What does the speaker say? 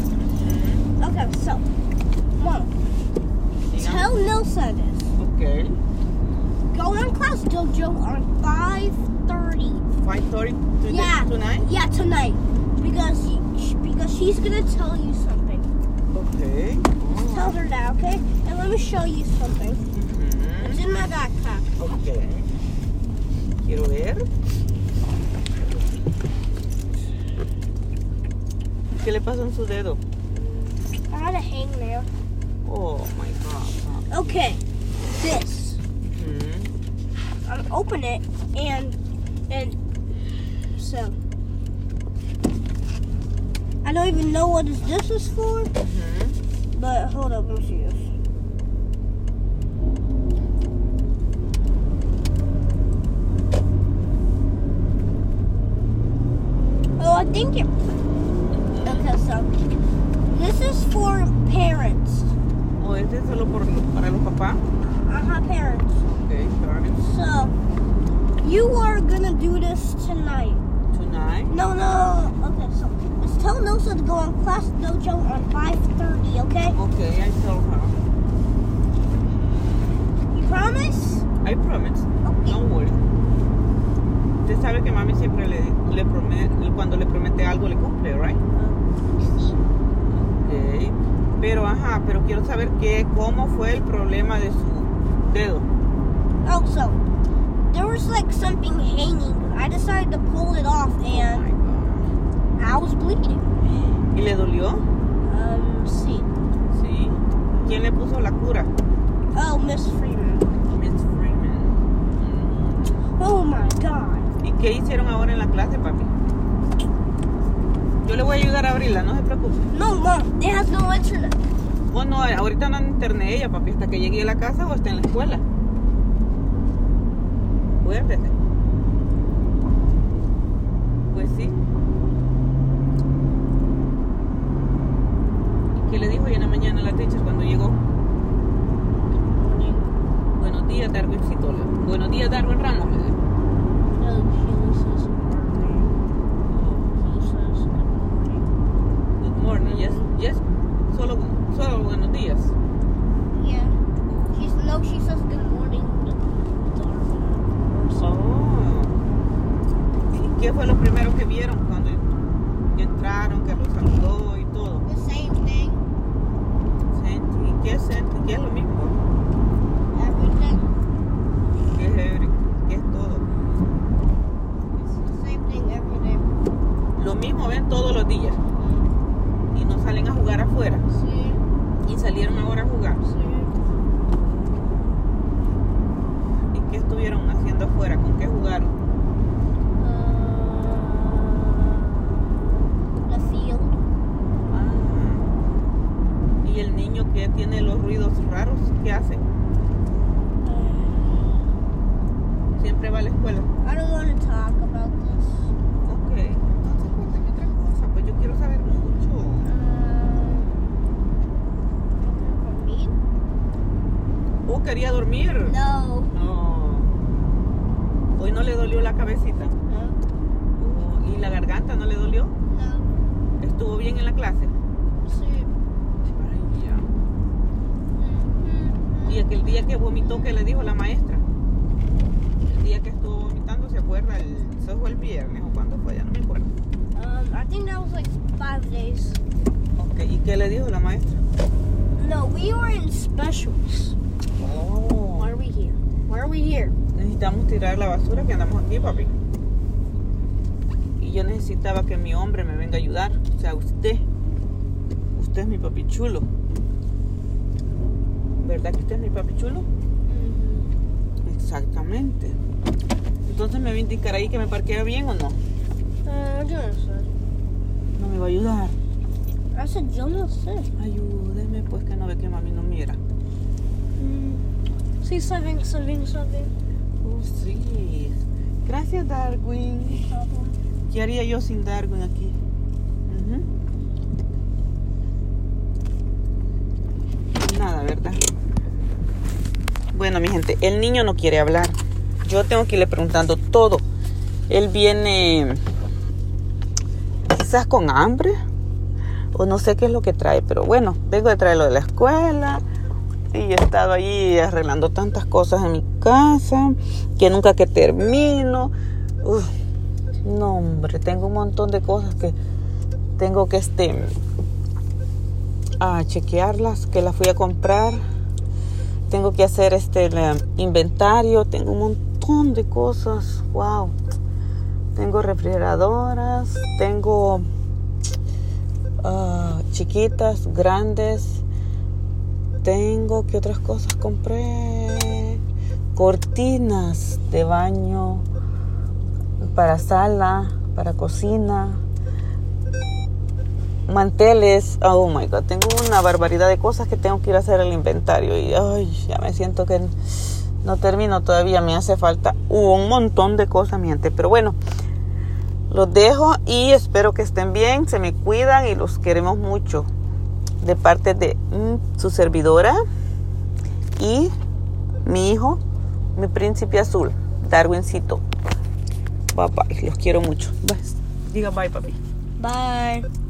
Okay, so, Mom, Diga. tell Nilsa this. Okay. Go in class dojo on 5.30. 5.30 to Yeah. the, tonight? Yeah, tonight. Because, she- because she's going to tell you something. Okay. Tell her that, okay? And let me show you something. Mhm. It's in my backpack. Ok. Quiero ver. ¿Qué le pasó en su dedo? I had a hangnail. Oh my god. Okay, this. Mhm. I'm gonna open it and and so I don't even know what is this is for, Mhm. but hold up, let me see this. Oh, I think it. Okay, so this is for parents. ¿O este es solo por, para los papás? Uh huh, parents. Ok, parents. So you are gonna do this tonight. Tonight. No, no. Okay, so just tell Nosa to go on class dojo on 5:30. Okay? Ok, I tell her. You promise? I promise. Okay. No worry. Usted sabe que mami siempre le, le promete, cuando le promete algo le cumple, right? Ok. Pero, ajá, pero quiero saber qué, cómo fue el problema de su dedo. Oh, so there was like something hanging. I decided to pull it off, Oh and my God. I was bleeding. ¿Y le dolió? Um, let's see. Sí. ¿Quién le puso la cura? Oh, Miss Freeman. Miss Freeman. Oh my God. ¿Y qué hicieron ahora en la clase, papi? Yo le voy a ayudar a abrirla, no se preocupe. No, mom. It has no internet. Oh, no, ahorita no en internet ella, papi, hasta que llegue a la casa o esté en la escuela. Acuérdese. Pues sí. ¿Y qué le dijo hoy en la mañana a la teacher cuando llegó? Buenos días, Darwin Citola. Buenos días, Darwin Ramos. le dijo. Good morning, yes, yes. Solo, solo buenos días. Yeah. She's no. She says good morning. to- to her. Or something. ¿Y qué fue lo primero que vieron cuando entraron, que los saludó y todo? The same thing. Senti, ¿qué es Senti? ¿Qué es lo mismo? Everything, ¿Qué es every? ¿Qué es todo? it's the same thing every day. Lo mismo ven todos los días y no salen a jugar afuera See, y salieron ahora a jugar. see. ¿Y qué estuvieron haciendo afuera? ¿Con qué jugaron? Uh, the field. Ah. ¿Y el niño que tiene los ruidos raros? ¿Qué hace? Uh, Siempre va a la escuela. I don't want to talk about this. Ok, entonces cuéntame otra cosa, pues yo quiero saber mucho. Um, me? Oh, quería dormir. No. No. Hoy no le dolió la cabecita. No. Oh, ¿Y la garganta no le dolió? No. ¿Estuvo bien en la clase? See. Ay, ya. Mhm. ¿Y aquel día que vomitó, qué le dijo la maestra? El día que estuvo vomitando, ¿se acuerda? El, eso fue el viernes o cuándo fue, ya no me acuerdo. Um, I think that was like five days. Ok, ¿y qué le dijo la maestra? No, we were in specials. Oh. Why are we here? Why are we here? Necesitamos tirar la basura que andamos aquí, papi. Y yo necesitaba que mi hombre me venga a ayudar. O sea, usted. Usted es mi papi chulo. ¿Verdad que usted es mi papi chulo? Mm-hmm. Exactamente. Entonces me va a indicar ahí que me parquea bien o no. Uh, Jonas said. No me va a ayudar. I said Jonas said. Ayúdeme pues que no ve que mami no mira. See something, something, something. Oh, sí. Gracias, Darwin. Problem. ¿Qué haría yo sin Darwin aquí? Ujú. Nada, ¿verdad? Bueno, mi gente, el niño no quiere hablar. Yo tengo que irle preguntando todo. Él viene quizás con hambre o no sé qué es lo que trae, pero bueno, vengo de traerlo de la escuela y he estado ahí arreglando tantas cosas en mi casa que nunca que termino. Uf, no, hombre, tengo un montón de cosas que tengo que este a chequearlas, que las fui a comprar. Tengo que hacer este el inventario, tengo un montón de cosas. Wow. Tengo refrigeradoras, tengo ah, chiquitas, grandes. Tengo que otras cosas compré. Cortinas de baño para sala, para cocina manteles, oh my god, tengo una barbaridad de cosas que tengo que ir a hacer el inventario y ay, ya me siento que no termino todavía, me hace falta un montón de cosas, mi gente, pero bueno, los dejo y espero que estén bien, se me cuidan y los queremos mucho de parte de mm, su servidora y mi hijo, mi príncipe azul, Darwincito. Bye bye, los quiero mucho. Bye. Diga bye, papi. Bye.